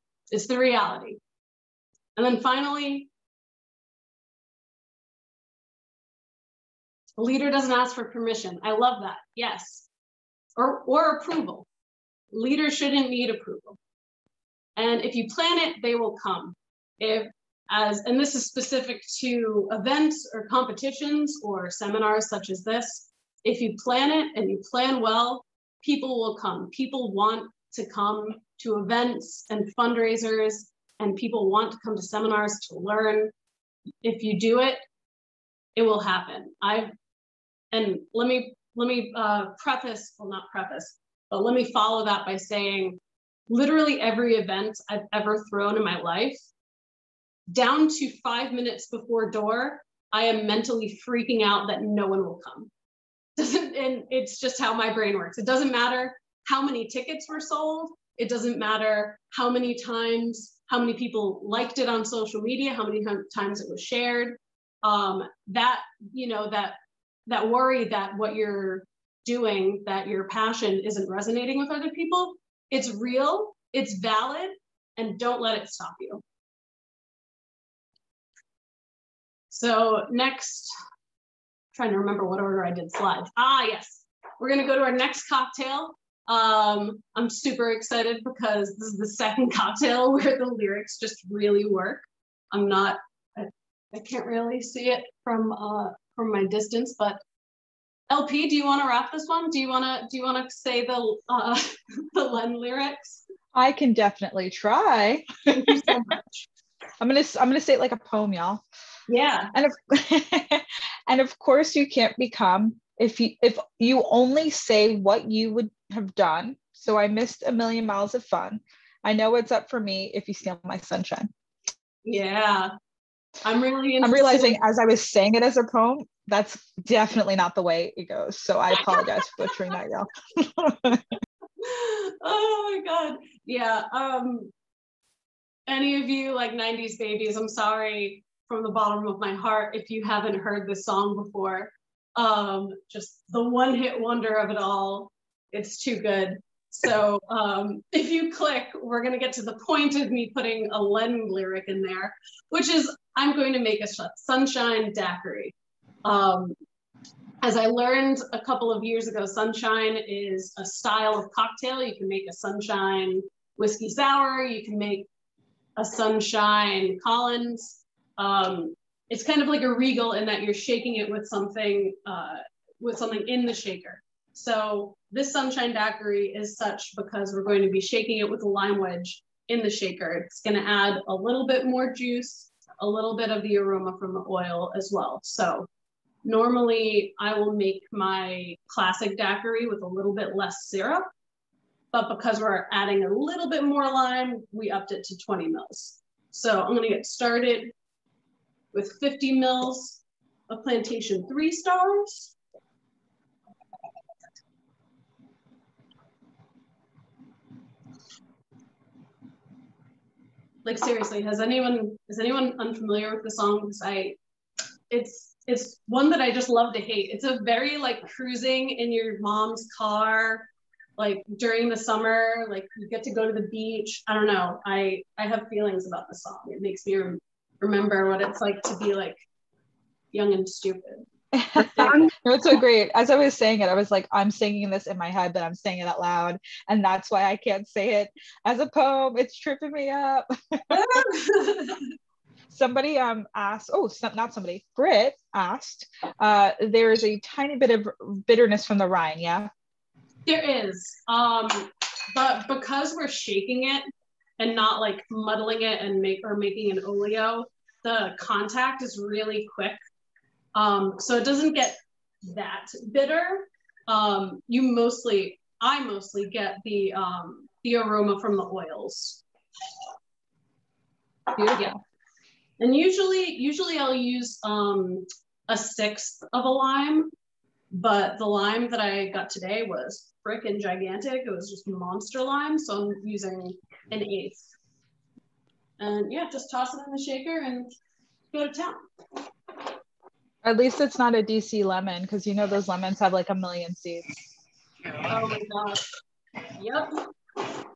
it's the reality. And then finally, a leader doesn't ask for permission. I love that, yes. Or, or approval. Leaders shouldn't need approval. And if you plan it, they will come. If as, and this is specific to events or competitions or seminars such as this, if you plan it and you plan well, people will come. People want to come to events and fundraisers, and people want to come to seminars to learn. If you do it, it will happen. I've and let me let me uh, preface, well, not preface, but let me follow that by saying literally every event I've ever thrown in my life, down to five minutes before door, I am mentally freaking out that no one will come. Doesn't, and it's just how my brain works. It doesn't matter how many tickets were sold. It doesn't matter how many times, how many people liked it on social media, how many times it was shared. Um, that, you know, that that worry that what you're doing, that your passion isn't resonating with other people, it's real, it's valid, and don't let it stop you. So next, trying to remember what order I did slides. Ah, yes. We're gonna go to our next cocktail. Um, I'm super excited because this is the second cocktail where the lyrics just really work. I'm not, I, I can't really see it from uh, from my distance, but LP, do you want to wrap this one? Do you want to do you want to say the uh, the Len lyrics? I can definitely try. Thank you so much. I'm gonna I'm gonna say it like a poem, y'all. Yeah. And of, and of course you can't become if you if you only say what you would have done. So I missed a million miles of fun. I know what's up for me if you steal my sunshine. Yeah. I'm really I'm realizing as I was saying it as a poem, that's definitely not the way it goes. So I apologize for butchering that, y'all. oh my god. Yeah. Um any of you like 90s babies, I'm sorry from the bottom of my heart if you haven't heard this song before. Um, just the one hit wonder of it all. It's too good. So um, if you click, we're going to get to the point of me putting a Len lyric in there, which is I'm going to make a sunshine daiquiri. Um, as I learned a couple of years ago, sunshine is a style of cocktail. You can make a sunshine whiskey sour, you can make a sunshine Collins. Um, it's kind of like a regal in that you're shaking it with something uh, with something in the shaker. So this sunshine daiquiri is such because we're going to be shaking it with a lime wedge in the shaker. It's going to add a little bit more juice, a little bit of the aroma from the oil as well. So normally I will make my classic daiquiri with a little bit less syrup, but because we're adding a little bit more lime, we upped it to 20 mils. So I'm gonna get started with 50 mils of plantation three stars. Like seriously has anyone is anyone unfamiliar with the song? Because i it's it's one that i just love to hate. It's a very like cruising in your mom's car like during the summer like you get to go to the beach. I don't know. I i have feelings about the song. It makes me rem- remember what it's like to be like young and stupid it's so great. As I was saying it, I was like, I'm singing this in my head, but I'm saying it out loud. And that's why I can't say it as a poem. It's tripping me up. somebody um asked, oh, not somebody, Britt asked, uh, there is a tiny bit of bitterness from the rind, yeah? There is. Um, but because we're shaking it and not like muddling it and make or making an oleo, the contact is really quick um, so it doesn't get that bitter. Um, you mostly, I mostly get the um, the aroma from the oils. Yeah. And usually, usually I'll use um, a sixth of a lime, but the lime that I got today was freaking gigantic. It was just monster lime, so I'm using an eighth. And yeah, just toss it in the shaker and go to town. At least it's not a DC lemon because you know those lemons have like a million seeds. Oh my gosh. Yep.